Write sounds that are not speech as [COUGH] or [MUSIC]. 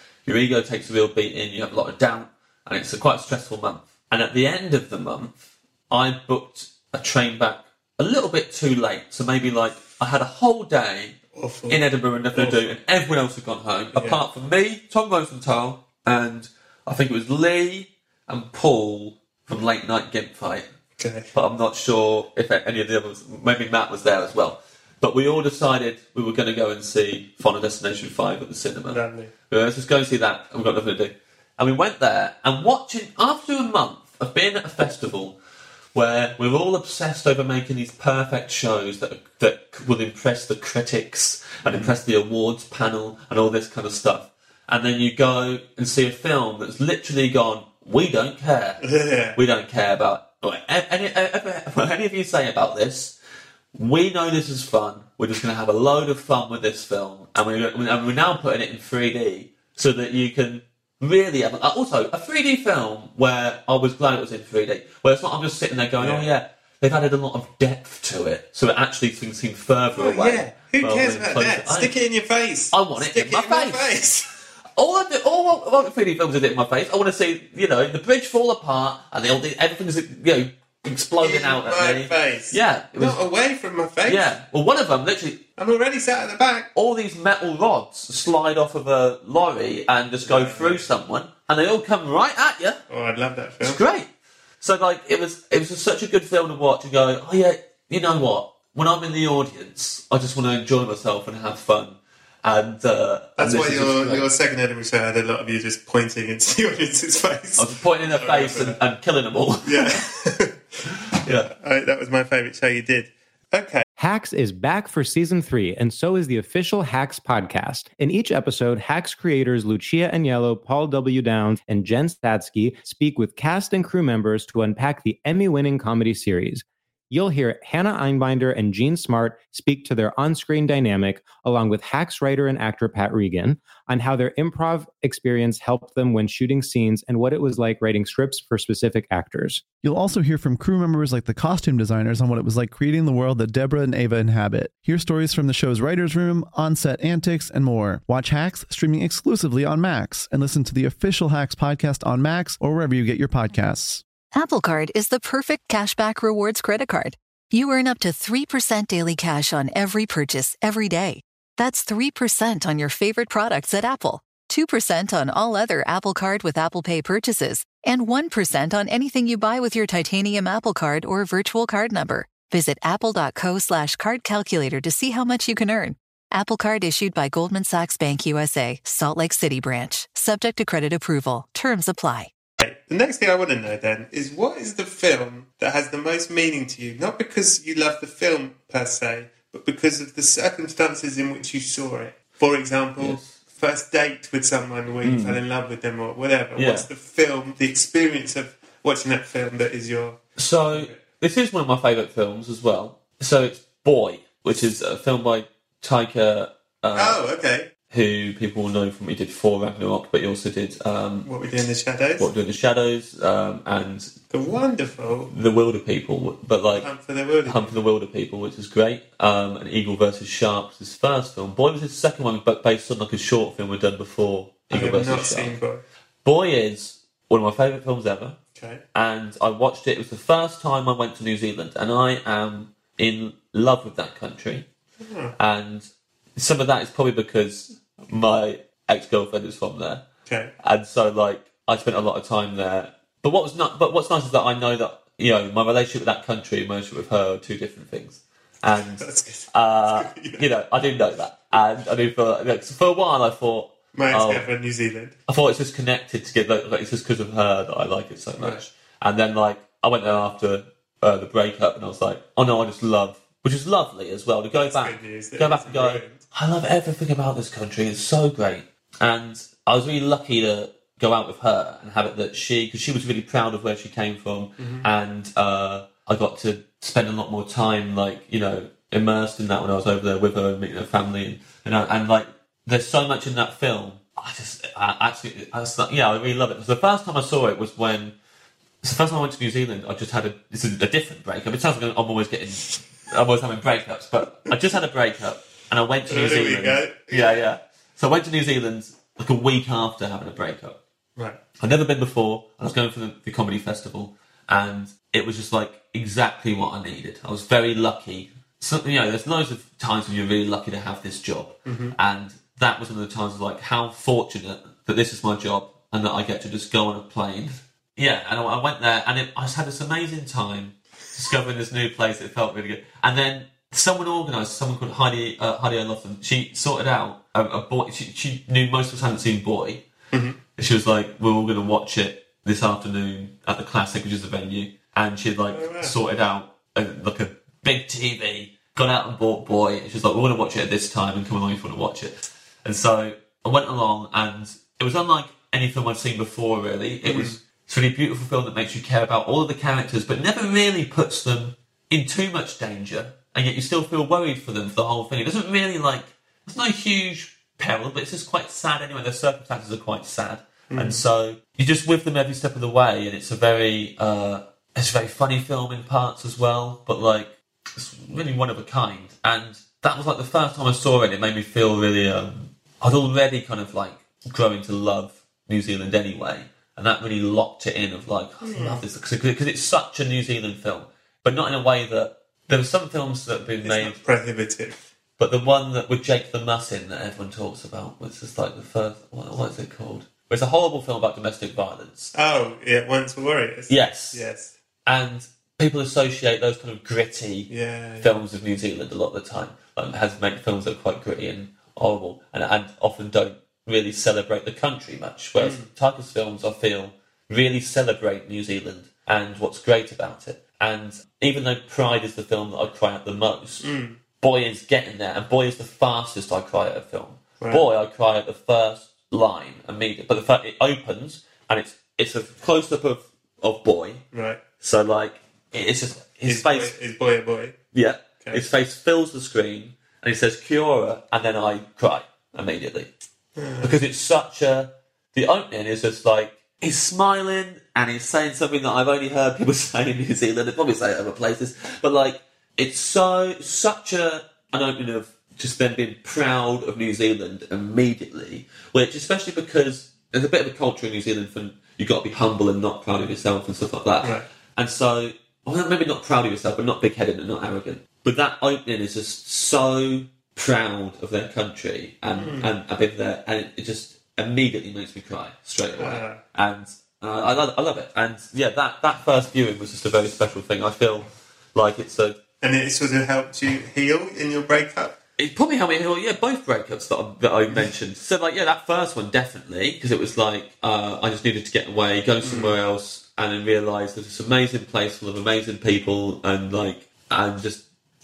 Your ego takes a real beating. You have a lot of doubt, and it's a quite stressful month. And at the end of the month, I booked a train back a little bit too late. So maybe like I had a whole day Awful. in Edinburgh and nothing to do, and everyone else had gone home apart from me, Tom Rosenthal, and I think it was Lee and Paul from Late Night Gimp Fight. Okay. But I'm not sure if any of the others, maybe Matt was there as well. But we all decided we were going to go and see Final Destination 5 at the cinema. Lovely. We were, Let's just go and see that, and we've got nothing to do. And we went there, and watching, after a month of being at a festival where we're all obsessed over making these perfect shows that, that will impress the critics and impress the awards panel and all this kind of stuff. And then you go and see a film that's literally gone, we don't care. Yeah. We don't care about what any, [LAUGHS] what any of you say about this. We know this is fun. We're just going to have a load of fun with this film, and we're, and we're now putting it in 3D so that you can really have. uh, Also, a 3D film where I was glad it was in 3D, where it's not I'm just sitting there going, oh yeah, they've added a lot of depth to it, so it actually seems seem further Oh, away. yeah. Who rather cares than about closer. that? I- Stick it in your face. I want it Stick in my face. All I do, all I want 3D films is it in my face. I want to see, you know, the bridge fall apart and they all the, everything's, you know, exploding in out my at me. face. Yeah, it was- Not away from my face. Yeah. Well, one of them literally, I'm already sat at the back. all these metal rods slide off of a lorry and just go through someone, and they all come right at you. Oh, I'd love that It's film. great. So like, it was, it was just such a good film to watch and go, oh yeah, you know what? When I'm in the audience, I just want to enjoy myself and have fun. And uh, That's and why this is just your, great. your second Edinburgh show had a lot of you just pointing into the audience's [LAUGHS] face. I was pointing in their face and, and killing them all. Yeah. [LAUGHS] yeah. I, that was my favourite show you did. Okay. Hacks is back for season three, and so is the official Hacks podcast. In each episode, Hacks creators Lucia Agnello, Paul W. Downs, and Jen Statsky speak with cast and crew members to unpack the Emmy winning comedy series. you'll hear Hannah Einbinder and Gene Smart speak to their on screen dynamic, along with Hacks writer and actor Pat Regan, on how their improv experience helped them when shooting scenes and what it was like writing scripts for specific actors. You'll also hear from crew members like the costume designers on what it was like creating the world that Deborah and Ava inhabit. Hear stories from the show's writer's room, on set antics, and more. Watch Hacks streaming exclusively on Max and listen to the official Hacks podcast on Max or wherever you get your podcasts. Apple Card is the perfect cashback rewards credit card. You earn up to 3% daily cash on every purchase every day. That's 3% on your favorite products at Apple, 2% on all other Apple Card with Apple Pay purchases, and 1% on anything you buy with your titanium Apple Card or virtual card number. Visit apple.co slash card calculator to see how much you can earn. Apple Card issued by Goldman Sachs Bank USA, Salt Lake City branch, subject to credit approval. Terms apply. The next thing I want to know then is what is the film that has the most meaning to you? Not because you love the film per se, but because of the circumstances in which you saw it. For example, Yes. Hmm. first date with someone where you fell in love with them or whatever. Yeah. What's the film, the experience of watching that film that is your. So this is one of my favourite films as well. So it's Boy, which is a film by Taika, uh, Oh, okay. who people will know from he did Thor Ragnarok, but he also did um, What we do in the shadows. What We Do in the Shadows um, and The wonderful The Wilder People. But like Hunt for the Wilderness. Hunt for the Wilder People, which is great. Um, and Eagle versus Shark was his first film. Boy was his second one, but based on like a short film we'd done before I Eagle have versus not Shark. seen Boy. Boy is one of my favourite films ever Okay. and I watched it. It was the first time I went to New Zealand, and I am in love with that country. Hmm. And some of that is probably because my ex girlfriend is from there, Okay. and so like I spent a lot of time there. But what was not, but what's nice is that I know that you know my relationship with that country, and my relationship with her, are two different things, and That's good. [LAUGHS] uh, you know I didn't know that, and I do feel like, like, for a while I thought. My ex oh, girlfriend, New Zealand. I thought it's just connected together. Like it's just because of her that I like it so much. And then like I went there after uh, the breakup, and I was like, oh no, I just love, which is lovely as well to go back, good news, that go back it's and go. ruined. I love everything about this country. It's so great. And I was really lucky to go out with her and have it that she, because she was really proud of where she came from, and uh, I got to spend a lot more time, like you know, immersed in that when I was over there with her and meeting her family, and and, I, and like there's so much in that film. I just, I actually, I was like, yeah, I really love it. So the first time I saw it was when so the first time I went to New Zealand, I just had a this is a different breakup. It sounds like I'm always getting, I'm always having breakups, but I just had a breakup and I went to New There we Zealand. go. Yeah, yeah. So I went to New Zealand like a week after having a breakup. Right. I'd never been before. I was going for the, the comedy festival, and it was just like exactly what I needed. I was very lucky. So, you know, there's loads of times when you're really lucky to have this job, and that was one of the times of like how fortunate that this is my job and that I get to just go on a plane. Yeah, and I, I went there, and it, I just had this amazing time discovering this new place. It felt really good, and then. Someone organised. Someone called Heidi uh, Heidi O'Loughlin. She sorted out a, a boy. She, she knew most of us hadn't seen Boy, and she was like, "We're all going to watch it this afternoon at the Classic, which is the venue." And she had like sorted out a, like a big TV, got out and bought Boy. And she was like, "We're going to watch it at this time, and come along if you want to watch it." And so I went along, and it was unlike any film I've seen before. Really, it was it's a really beautiful film that makes you care about all of the characters, but never really puts them in too much danger, and yet you still feel worried for them for the whole thing. It doesn't really like there's no huge peril, but it's just quite sad anyway. Their circumstances are quite sad, and so you're just with them every step of the way. And it's a very uh, it's a very funny film in parts as well, but like it's really one of a kind. And that was like the first time I saw it. It made me feel really. Um, I'd already kind of like growing to love New Zealand anyway, and that really locked it in of like I love this because it's such a New Zealand film, but not in a way that. There were some films that have been It's made not prohibitive. but the one that with Jake the Mutt in that everyone talks about was just like the first. What, what is it called? It's a horrible film about domestic violence. Oh, yeah, Once Warriors. Yes. Yes. And people associate those kind of gritty Yeah, yeah. films of New Zealand a lot of the time. Like, it has made films that are quite gritty and horrible and, and often don't really celebrate the country much. Whereas Mm. Taika's films, I feel, really celebrate New Zealand and what's great about it. And even though Pride is the film that I cry at the most, Mm. Boy is getting there, and Boy is the fastest I cry at a film. Boy, I cry at the first line immediately, but the fact it opens and it's it's a close up of of Boy, Right. so like It's just his His face. boy, his boy, a boy. Yeah. Okay. His face fills the screen and he says Kiora and then I cry immediately. because it's such a the opening is just like he's smiling and he's saying something that I've only heard people [LAUGHS] say in New Zealand, they probably say it other places. But like it's so such a an opening of just them being proud of New Zealand immediately. Which especially because there's a bit of a culture in New Zealand for you've got to be humble and not proud of yourself and stuff like that. Right. And so, well, maybe not proud of yourself, but not big headed and not arrogant. But that opening is just so proud of their country and, and, and being there, and it, it just immediately makes me cry straight away. Yeah. And uh, I, love, I love it. And yeah, that, that first viewing was just a very special thing. I feel like it's a. And it sort of helped you heal in your breakup. It probably helped me. Well, yeah, both breakups that I, that I mentioned. So, like, yeah, that first one definitely because it was like uh, I just needed to get away, go somewhere else, and then realise there's this amazing place full of amazing people, and like, and just